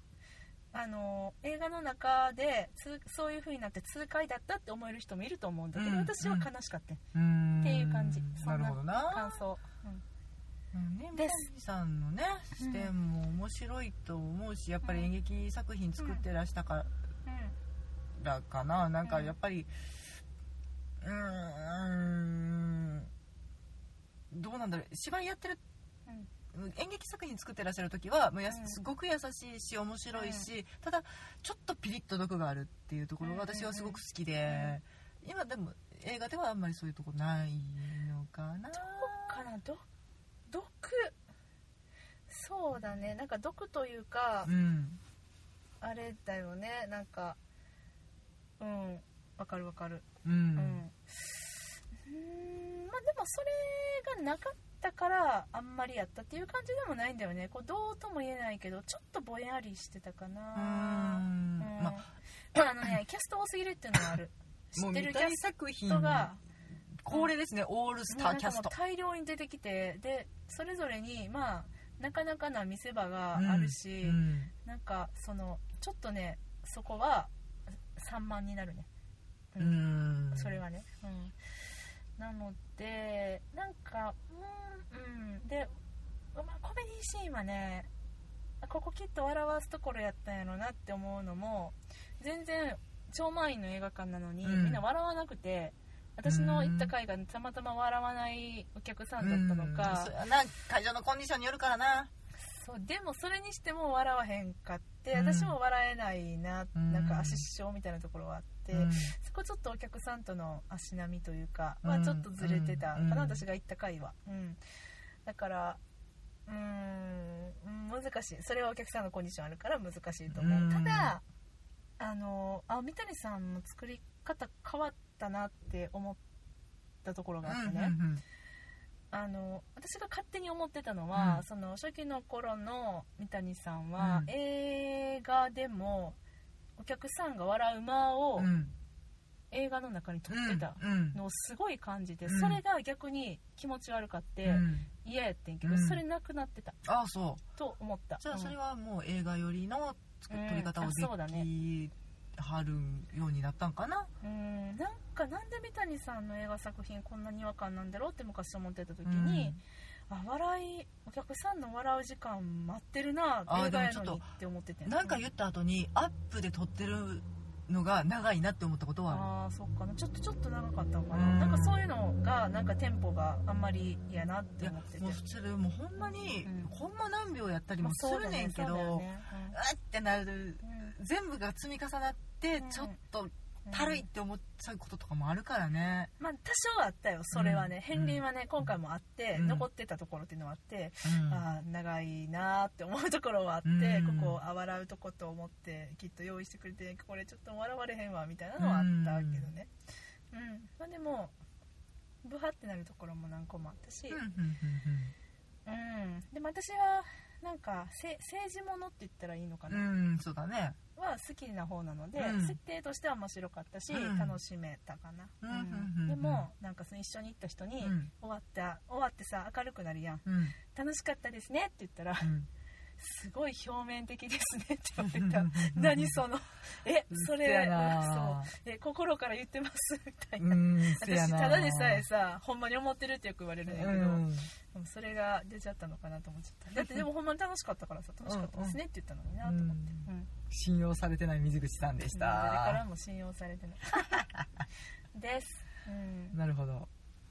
あの映画の中でつそういう風になって痛快だったって思える人もいると思うんだけど、うん私は悲しかったうんっていう感じそなんなるほど感な想、うんうんねで三す谷さんのね視点も面白いと思うしやっぱり演劇作品作ってらしたからうんだかななんかうんやっぱりうーんどうなんだろう芝居やってるうん演劇作品作ってらっしゃる時はもうやすうんすごく優しいし面白いし、ただちょっとピリッと毒があるっていうところがうんうんうん私はすごく好きで、今でも映画ではあんまりそういうとこないのかなかなど毒そうだねなんか毒というか、うんあれだよねなんかうんわかるわかるううん、うんーんまあでもそれがなかったからあんまりやったっていう感じでもないんだよねこうどうとも言えないけどちょっとぼんやりしてたかうなうんんまあまああのねキャスト多すぎるっていうのはある知もっうて見るキたャいス作品トが恒例ですね、オールスターキャスもうなんかもトう大量に出てきてでそれぞれにまあなかなかな見せ場があるし、うんなんかそのちょっとねそこは散漫になるね、ううんんそれはね、うん、なのでなんかうんうんで、まあ、コメディシーンはねここきっと笑わすところやったんやろなって思うのも全然超満員の映画館なのに、うんみんな笑わなくて私の行った回がたまたま笑わないお客さんだったのうんかそ、うやな会場のコンディションによるからなそうでもそれにしても笑わへんかって、うん私も笑えないな,、うんなんか足師匠みたいなところはあって、うんそこちょっとお客さんとの足並みというか、まうあ、んちょっとずれてたかな、うん私が行った回は、うん、だからうーん難しいそれはお客さんのコンディションあるから難しいと思う、うんただあのあ三谷さんの作り方変わったなって思ったところがあってね、うんうんあの私が勝手に思ってたのは、うんその初期の頃の三谷さんは、うん映画でもお客さんが笑う間をうんうん映画の中に撮ってたうんのをすごい感じて、うんそれが逆に気持ち悪かってうん嫌やってんけど、うんそれなくなってたああそうと思ったじゃあそれうんはもう映画よりの作うん撮り方をあでそうだきはるようになったんかなうんなんかなんで三谷さんの映画作品こんなに違和感なんだろうって昔思ってた時うに、んあ笑いお客さんの笑う時間待ってるなあ映画やでのもちにょっっとて思っててなんか言った後にアップで撮ってるのが長いなって思ったことはあああそっかなちょっとちょっと長かったのかな、うんなんかそういうのがなんかテンポがあんまり嫌なってるいや思っててもうそれもうほんまにうんほんま何秒やったりまあもすそうるだねんけどそうだうよわねってなるうんうん全部が積み重なってうんちょっとたるいっうんて思っちゃうこととかもあるからねまあ多少はあったよそれはね、うん片鱗はね今回もあって、うん残ってたところっていうのはあって、うんああ長いなーって思うところはあって、うんここあ笑うとこと思ってきっと用意してくれてこれちょっと笑われへんわみたいなのはあったけどねうん、まあでもブハってなるところも何個もあったし、うんうんうんうんうん、でも私はなんかせ政治ものって言ったらいいのかな、うんそうだねは好きな方なので、うん設定としては面白かったし、うん楽しめたかな、うんうんうんでもなんかその一緒に行った人に、うん終わった終わってさ明るくなるやんうん楽しかったですねって言ったら、うんすごい表面的ですねって言われうたんうん何そのえそせれやなそうえ心から言ってますみたいな、うんせや私なただでさえさほんまに思ってるってよく言われるんだけど、うんでもそれが出ちゃったのかなと思っちゃっただってでもほんまに楽しかったからさ楽しかったですねって言ったのになと思って、うん信用されてない水口さんでし誰からたも信用されてない です、うん、なるほど、